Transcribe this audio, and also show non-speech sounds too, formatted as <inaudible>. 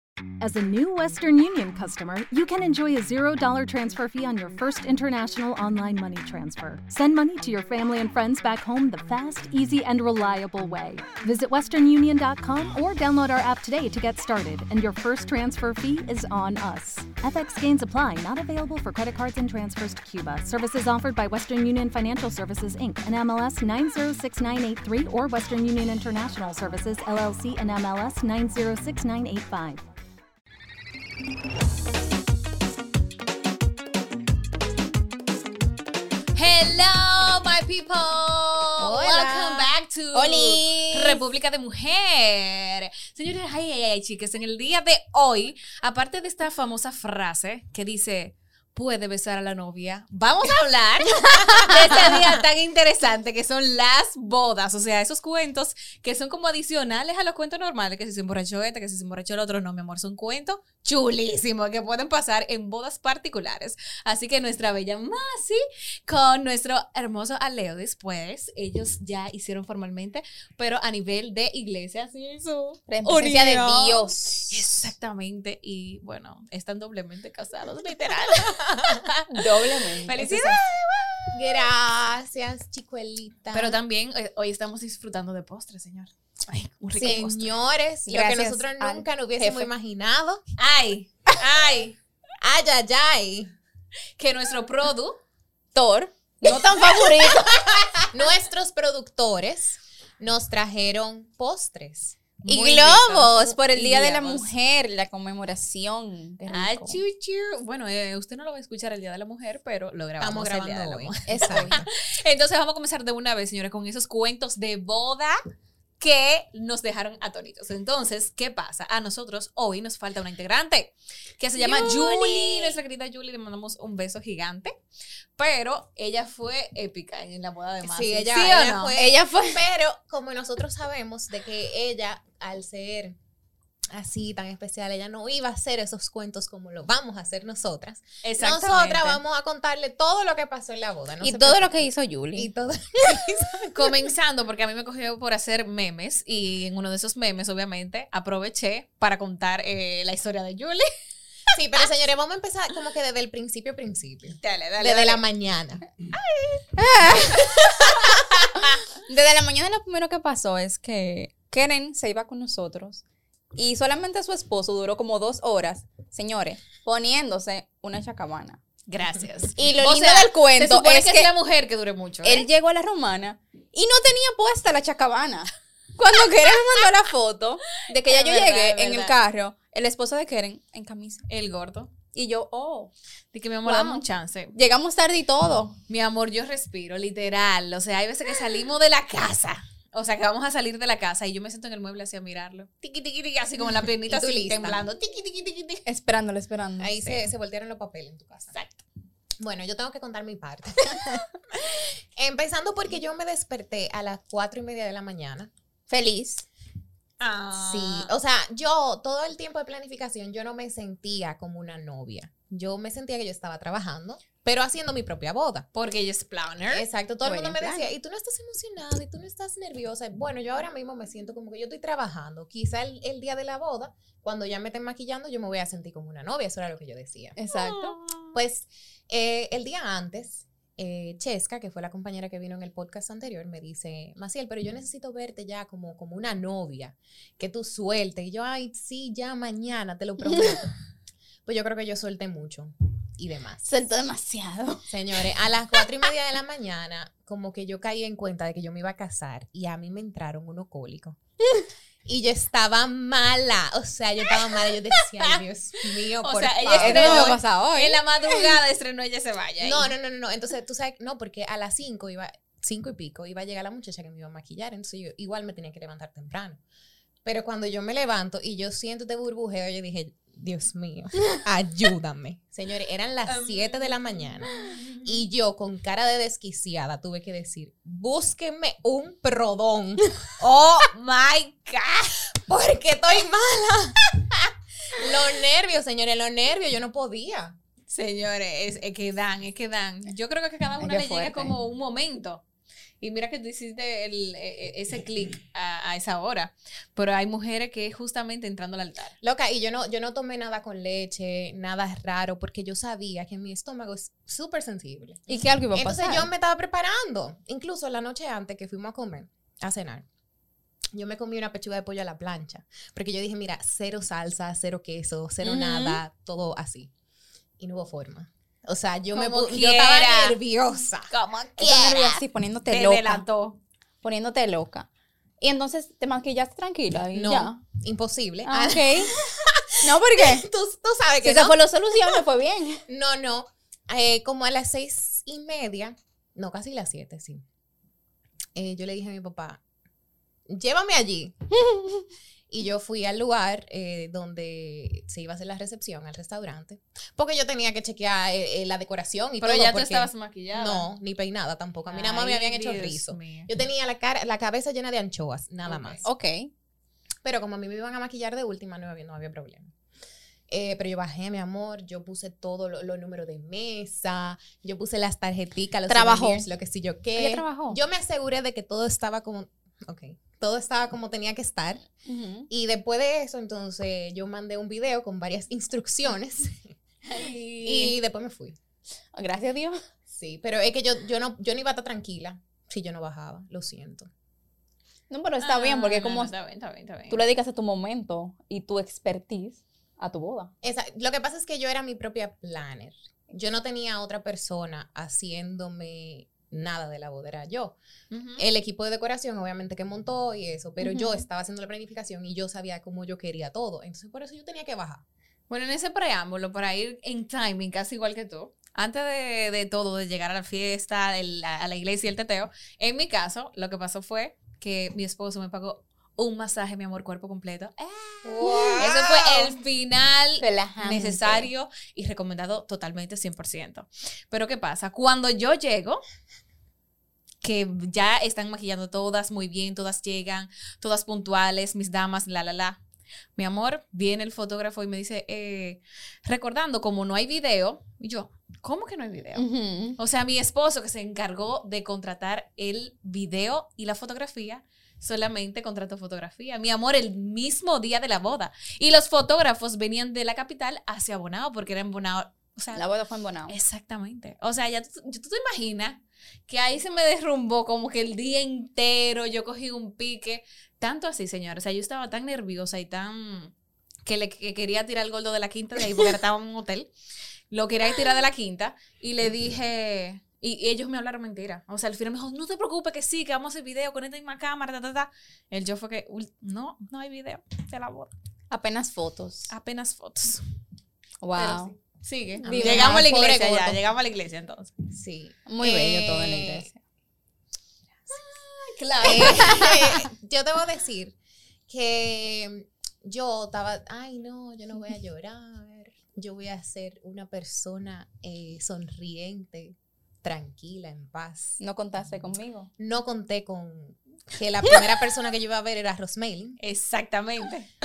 As a new Western Union customer, you can enjoy a $0 transfer fee on your first international online money transfer. Send money to your family and friends back home the fast, easy, and reliable way. Visit westernunion.com or download our app today to get started, and your first transfer fee is on us. FX gains apply, not available for credit cards and transfers to Cuba. Services offered by Western Union Financial Services, Inc., and MLS 906983, or Western Union International Services, LLC, and MLS 906985. Hello, my people. Welcome back to Olis. República de Mujer. Señores, ay, ay, ay, chicas, en el día de hoy, aparte de esta famosa frase que dice puede besar a la novia. Vamos a hablar de ese día tan interesante que son las bodas, o sea, esos cuentos que son como adicionales a los cuentos normales, que si se emborrachó este, que si se emborrachó el otro, no, mi amor, son cuentos chulísimos que pueden pasar en bodas particulares. Así que nuestra bella Masi con nuestro hermoso Aleo después, ellos ya hicieron formalmente, pero a nivel de iglesia, así es su Pero en presencia de unión. Dios. Exactamente, y bueno, están doblemente casados, literal. <laughs> Doblemente. ¡Felicidades! Gracias, chicuelita. Pero también eh, hoy estamos disfrutando de postre, señor. Ay, un rico postre. Señores, lo que Gracias nosotros al nunca nos hubiésemos jefe. imaginado. Ay, ay, Ay, ay, ay. que nuestro <laughs> productor, No tan favorito. Nuestros productores nos trajeron postres. y Muy globos ricos. por el Y Día de la globos. Mujer, la conmemoración. Qué rico. Ah, chiu, chiu. bueno, eh, usted no lo va a escuchar el Día de la Mujer, pero lo grabamos Estamos el Día de grabando la hoy. Mujer. <laughs> Exacto. <laughs> Entonces vamos a comenzar de una vez, señores, con esos cuentos de boda que nos dejaron atónitos. Entonces, ¿qué pasa? A nosotros hoy nos falta una integrante que se llama Yuli. Julie. Nuestra querida Julie, le mandamos un beso gigante. Pero ella fue épica en la boda de Masi. Sí, ella, ¿Sí o ella no? fue, Pero como nosotros sabemos de que ella, al ser así tan especial, ella no iba a hacer esos cuentos como lo vamos a hacer nosotras. Exactamente. Nosotras vamos a contarle todo lo que pasó en la boda. no y se todo lo preocupen. que hizo Julie. Y todo. Comenzando, porque a mí me cogió por hacer memes y en uno de esos memes, obviamente, aproveché para contar eh, la historia de Julie. Sí, pero señores, vamos a empezar como que desde el principio, principio. <laughs> Dale, Desde la mañana. Desde la mañana lo primero que pasó es que Keren se iba con nosotros y solamente su esposo duró como dos horas, señores, poniéndose una chacabana. Gracias. Y lo O lindo sea, del se cuento supone es que, que, es la mujer que dure mucho. ¿eh? él llegó a la romana y no tenía puesta la chacabana. Cuando Keren me mandó la foto de que ya Es yo verdad, llegué es en el verdad. carro, el esposo de Keren en camisa. El gordo. Y yo, oh, De que mi amor, Wow. dame un chance. llegamos tarde y todo. Mi amor, yo respiro, literal. O sea, hay veces que salimos de la casa. O sea, que vamos a salir de la casa y yo me siento en el mueble así a mirarlo. Tiqui, tiqui, tiqui, así <laughs> como la piernita Y tú así lista. temblando. Tiqui, tiqui, tiqui, tiqui. Esperándolo, esperando. Ahí se, se voltearon los papeles en tu casa. Exacto. Bueno, yo tengo que contar mi parte. <laughs> Empezando porque yo me desperté a las cuatro y media de la mañana. Feliz. Ah, Sí, o sea, yo todo el tiempo de planificación yo no me sentía como una novia. Yo me sentía que yo estaba trabajando, pero haciendo mi propia boda. Porque ella es planner. Exacto, todo el Buen mundo me plan. decía, y tú no estás emocionada, y tú no estás nerviosa. Bueno, yo ahora mismo me siento como que yo estoy trabajando. Quizá el, el día de la boda, cuando ya me estén maquillando, yo me voy a sentir como una novia. Eso era lo que yo decía. Exacto. Pues eh, el día antes, eh, Chesca, que fue la compañera que vino en el podcast anterior, me dice, Maciel, pero yo necesito verte ya como, como una novia, que tú sueltes. Y yo, ay, sí, ya mañana, te lo prometo. pues yo creo que yo solté mucho y demás. Suelto demasiado. Señores, a las cuatro y media de la mañana, como que yo caí en cuenta de que yo me iba a casar y a mí me entraron unos cólicos. Y yo estaba mala, o sea, yo estaba mala, yo decía, "Ay, Dios mío, <laughs> O por sea, ella favor". estrenó- Eso me pasa hoy. En la madrugada estrenó ella se vaya. No, no, no, no, no, entonces tú sabes, no, porque a las cinco iba, cinco y pico, iba a llegar la muchacha que me iba a maquillar, entonces yo igual me tenía que levantar temprano. Pero cuando yo me levanto y yo siento este burbujeo, yo dije, Dios <laughs> mío, ayúdame. Señores, eran las 7 de la mañana y yo con cara de desquiciada tuve que decir, búsquenme un <laughs> prodón. Oh my God, porque estoy <laughs> mala. Los nervios, señores, los nervios, yo no podía. Señores, es, es que dan, es que dan. Yo creo que a cada una que le llega fuerte. como un momento. Y mira que tú hiciste el- e- e- ese clic a, a esa hora. Pero hay mujeres que es justamente entrando al altar. Loca, y yo no, yo no tomé nada con leche, nada raro, porque yo sabía que mi estómago es súper sensible. Y que algo iba a Entonces pasar. yo me estaba preparando. Incluso la noche antes que fuimos a comer, a cenar, yo me comí una pechuga de pollo a la plancha. Porque yo dije, mira, cero salsa, cero queso, cero Ujú. nada, todo así. Y no hubo forma. O sea, yo me Como pu- yo estaba quiera. nerviosa. Como Eso me olvidó así, poniéndote Te loca. delató. Poniéndote loca. Y entonces te maquillaste tranquila y No, ya. imposible. Ah, <laughs> Ah, ok. No, porque <laughs> tú, tú sabes si que esa no. fue la solución, me fue <laughs> bien. No, no. Eh, como a las seis y media, no, casi las siete, sí. Eh, yo le dije a mi papá, llévame <laughs> allí. Y yo fui al lugar eh, donde se iba a hacer la recepción, al restaurante, porque yo tenía que chequear eh, eh, la decoración y Pero todo. ya tú porque- estabas maquillada. No, ni peinada tampoco. A mí nada más me Ay, habían hecho Dios rizo. mío. Yo tenía la, cara, la cabeza llena de anchoas, nada Ok. más. Ok. Pero como a mí me iban a maquillar de última, no había, no había problema. Eh, pero yo bajé, mi amor, yo puse todos los números de mesa, yo puse las tarjeticas, los Trabajó. souvenirs, lo que sí yo qué. Ella trabajó. Yo me aseguré de que todo estaba como, ok, todo estaba como tenía que estar. Ujú. Y después de eso, entonces, yo mandé un video con varias instrucciones Y, <laughs> y después me fui. Gracias a Dios. <laughs> Sí, pero es que yo, yo, no, yo no iba a estar tranquila si yo no bajaba, lo siento. No, pero está Ah, bien, porque no, como no, está bien, está bien, está bien. tú le dedicas a tu momento y tu expertise a tu boda. Esa- lo que pasa es que yo era mi propia planner. Yo no tenía a otra persona haciéndome nada de la boda, era yo. Ujú. El equipo de decoración, obviamente, que montó y eso, pero yo Ujú. estaba haciendo la planificación y yo sabía cómo yo quería todo. Entonces, por eso yo tenía que bajar. Bueno, en ese preámbulo, para ir en timing, casi igual que tú, antes de, de todo, de llegar a la fiesta, del- a la iglesia y el teteo, en mi caso, lo que pasó fue que mi esposo me pagó un masaje, mi amor, cuerpo completo. ¡Ah! Eso fue el final Relajante. necesario y recomendado totalmente 100%. Pero ¿qué pasa? Cuando yo llego, que ya están maquillando todas muy bien, todas llegan, todas puntuales, mis damas, la, la, la. Mi amor, viene el fotógrafo y me dice, eh, recordando, como no hay video, y yo, ¿cómo que no hay video? Ujú. O sea, mi esposo que se encargó de contratar el video y la fotografía, solamente contrató fotografía. Mi amor, el mismo día de la boda. Y los fotógrafos venían de la capital hacia Bonao, porque era en Bonao. O sea, La boda fue en Bonao. exactamente. O sea, ya tú, tú te imaginas que ahí se me derrumbó como que el día entero, yo cogí un pique. Tanto así, señor. O sea, yo estaba tan nerviosa y tan... Que, le, que quería tirar el gordo de la quinta de ahí porque estaba en un hotel. Lo quería tirar de la quinta y le dije... Y ellos me hablaron mentira. O sea, al final me dijo, no te preocupes que sí, que vamos a hacer video con esta misma cámara, ta, ta, ta. El yo fue que, "Uy, no, no hay video de la boda. Apenas fotos. Apenas fotos. wow. Ah, Pero sí. Sigue. Dime, llegamos a la ay, pobre iglesia ya, gordo. llegamos a la iglesia entonces. Sí. Muy Eh, bello todo en la iglesia. Claro. eh, <laughs> yo debo decir que yo estaba, ay no, yo no voy a llorar, yo voy a ser una persona eh, sonriente, tranquila, en paz. No contaste conmigo. No conté con <laughs> que la primera persona que yo iba a ver era Rosmailin. Exactamente.